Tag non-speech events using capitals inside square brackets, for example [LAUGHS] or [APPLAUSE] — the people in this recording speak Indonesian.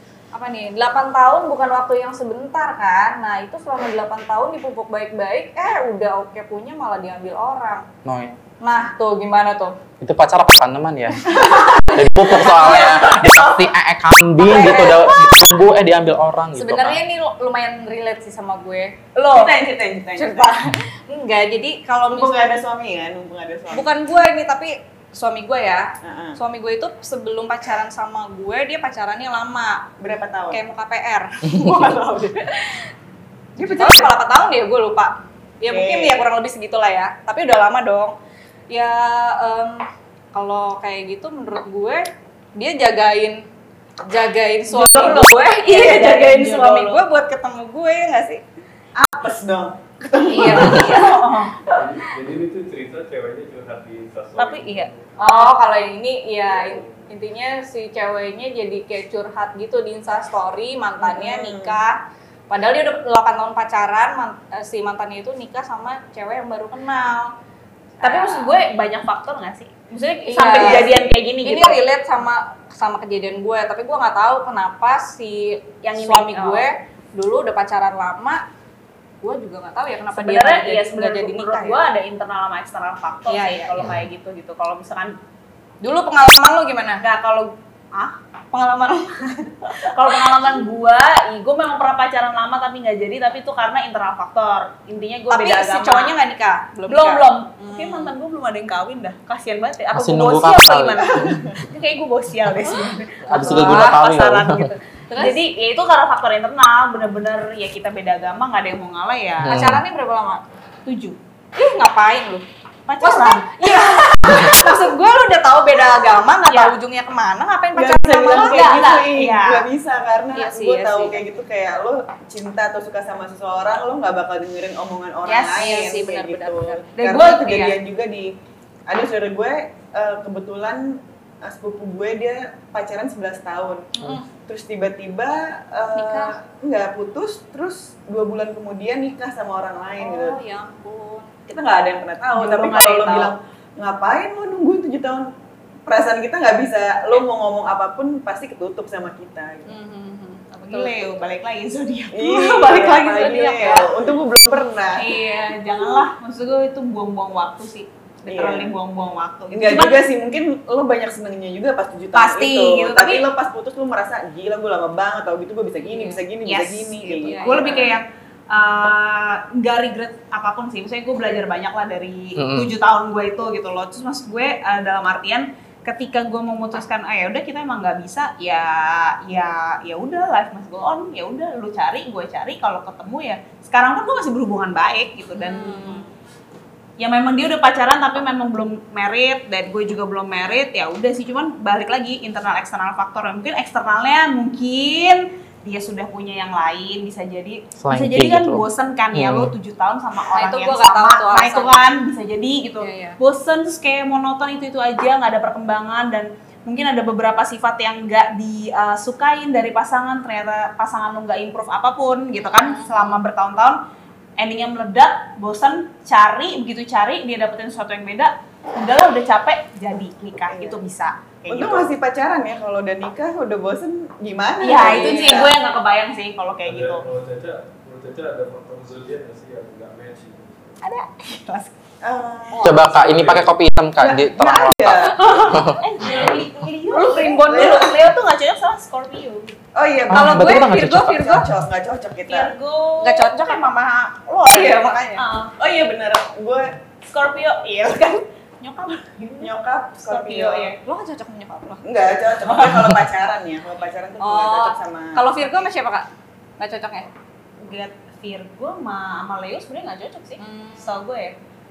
Apa nih? 8 tahun bukan waktu yang sebentar kan. Nah, itu selama 8 tahun dipupuk baik-baik, eh udah oke punya malah diambil orang. Noi, Nah, tuh gimana tuh? itu pacar apa tanaman ya? Jadi pupuk soalnya, dikasih ee kambing gitu, udah ditumbuh, eh diambil orang gitu Sebenarnya kan. ini lu- lumayan relate sih sama gue. lo Ceritain, ceritain, ceritain. Cerita. [LAUGHS] Enggak, jadi kalau Mumpung mis- nggak ada suami kan, mumpung nggak ada suami. bukan gue ini tapi suami gue ya. Heeh. Suami gue itu sebelum pacaran sama gue, dia pacarannya lama. Berapa tahun? Kayak mau [LAUGHS] KPR. [LAUGHS] Gua nggak tahu deh. Dia pacaran berapa tahun ya? Gue lupa. Ya Oke. mungkin ya kurang lebih segitulah ya. Tapi udah lama dong. Ya em, kalau kayak gitu menurut gue dia jagain jagain suami Jodoh. gue. Iya, Iya, jagain jagain jodoh suami lo. gue buat ketemu gue ya nggak sih? Apes dong. Iya. Jadi jadi itu cerita ceweknya curhat di Instastory. tapi iya Oh, kalau yang ini ya in- intinya si ceweknya jadi kayak curhat gitu di Insta story mantannya Hmm. nikah. Padahal dia udah 8 tahun pacaran, man- eh, si mantannya itu nikah sama cewek yang baru kenal. tapi Ah. maksud gue banyak faktor nggak sih maksudnya Iya. sampai kejadian kayak gini Ini gitu relate sama sama kejadian gue, tapi gue nggak tahu kenapa si yang Yang ini, suami oh. gue dulu udah pacaran lama, gue juga nggak tahu ya kenapa sebenarnya dia nggak iya jadi- nggak sebenarnya jadi menurut nikah. gue ya. ada internal sama eksternal faktor Iya, sih iya, kalau iya. kayak gitu gitu kalau misalkan Dulu pengalaman lo gimana? nggak kalau ah Pengalaman lo? kalau pengalaman gua, ih, gua memang pernah pacaran lama tapi nggak jadi, tapi itu karena internal faktor. Intinya gua tapi beda agama. si cowoknya nggak nikah, belum belum nikah? belum. Hmm. Kayaknya mantan gua belum ada yang kawin dah. Kasihan banget ya. Apa Masih gua nunggu bosial apa kapal. gimana? Kayak gua bosial deh [LAUGHS] sebenarnya. Abis Abah, itu guna kali Pasaran ya. gitu. Terus? Jadi ya itu karena faktor internal, bener-bener ya kita beda agama, nggak ada yang mau ngalah ya. Hmm. Pacarannya berapa lama? Tujuh. Ah. Ih, ngapain lu? Maksudnya, Pacaran. iya. [LAUGHS] Maksud gue lu udah tahu beda agama, nggak Iya. tahu ujungnya kemana, ngapain Gak pacaran bisa sama bilang orang? kayak Nggak, gitu, nggak. Ih. Iya. Gak bisa karena Iya sih, gue iya tahu sih. kayak gitu kayak lo cinta atau suka sama seseorang lo nggak bakal dengerin omongan orang Yes, lain iya sih, kayak benar, benar, gitu. benar. Dan Karena gua- kejadian iya. juga di ada saudara gue eh, kebetulan eh, sepupu gue dia pacaran 11 tahun. Terus tiba-tiba eh, Hmm. Nikah. nggak putus, terus dua bulan kemudian nikah sama orang lain gitu Oh, ya ampun. kita nggak ada yang pernah tahu Belum tapi Iya, ada kalau yang lo tahu. bilang ngapain lo nungguin tujuh tahun perasaan kita nggak bisa lo mau ngomong apapun pasti ketutup sama kita Iya, gitu. Hmm, Leo, balik lagi [LAUGHS] zodiak. Ih, balik lagi apalagi zodiak. Leo. Untung gue belum pernah. Iya, janganlah. Maksud gue itu buang-buang waktu sih. Literally Iya. buang-buang waktu. Enggak Cuman- juga sih, mungkin lo banyak senengnya juga pas tujuh tahun Pasti, itu. gitu. Tapi, Tapi- lo pas putus lo merasa gila gue lama banget, tau gitu gue bisa gini, bisa gini, bisa Yes, gini. gitu. Gitu. Iya, Gue iya. lebih kayak eh, nggak regret apapun sih. Misalnya gue belajar banyak lah dari Mm-mm. tujuh tahun gue itu gitu loh. Terus maksud gue eh, dalam artian ketika gue memutuskan ah ya udah kita emang nggak bisa ya ya ya udah life must go on ya udah lu cari gue cari kalau ketemu ya sekarang pun gue masih berhubungan baik gitu dan ya memang dia udah pacaran tapi memang belum merit dan gue juga belum merit ya udah sih cuman balik lagi internal eksternal faktor Ya, mungkin eksternalnya mungkin dia sudah punya yang lain bisa jadi bisa Selingkuh jadi kan gitu. bosen kan Hmm. ya lo tujuh tahun sama Nah, orang itu yang gua nggak sama tahu tuh nah itu alasannya. kan bisa jadi gitu Iya, iya. bosen terus kayak monoton itu itu aja nggak ada perkembangan dan mungkin ada beberapa sifat yang nggak disukain dari pasangan ternyata pasangan lo nggak improve apapun gitu kan selama bertahun-tahun endingnya meledak, bosen, cari, begitu cari dia dapetin sesuatu yang beda, udahlah udah capek, jadi nikah Iya. itu bisa. Kayak Untung gitu. masih pacaran ya, kalau udah nikah udah bosen gimana? Iya Kayak itu sih gitu. gue yang gak kebayang sih kalau kayak Ada- gitu. Kalau Caca, kalau Caca ada faktor zodiak nggak sih yang nggak match? gitu? Ada. Kelas. Eh, Coba kak, ini pakai kopi hitam kak, di nggak terang ada. Eh Leo, Rimbon dulu. Leo tuh gak cocok sama Scorpio. Oh iya, Ah, Kalau berarti gue kita nggak Virgo, cocok. Virgo. nggak cocok, nggak cocok kita. Virgo. Nggak cocok sama mama lo. Iya, makanya. Ah, Oh iya bener, gue Scorpio, iya kan. Nyokap. nyokap iya. Scorpio, ya. Lo nggak cocok sama nyokap lo? Enggak cocok, Maksudnya [LAUGHS] kalau pacaran ya, kalau pacaran tuh nggak Oh, cocok sama kalau Virgo sama siapa, Kak? Nggak cocok ya? Get Virgo sama, sama Leo sebenarnya gak cocok sih. Hmm. Soal gue ya.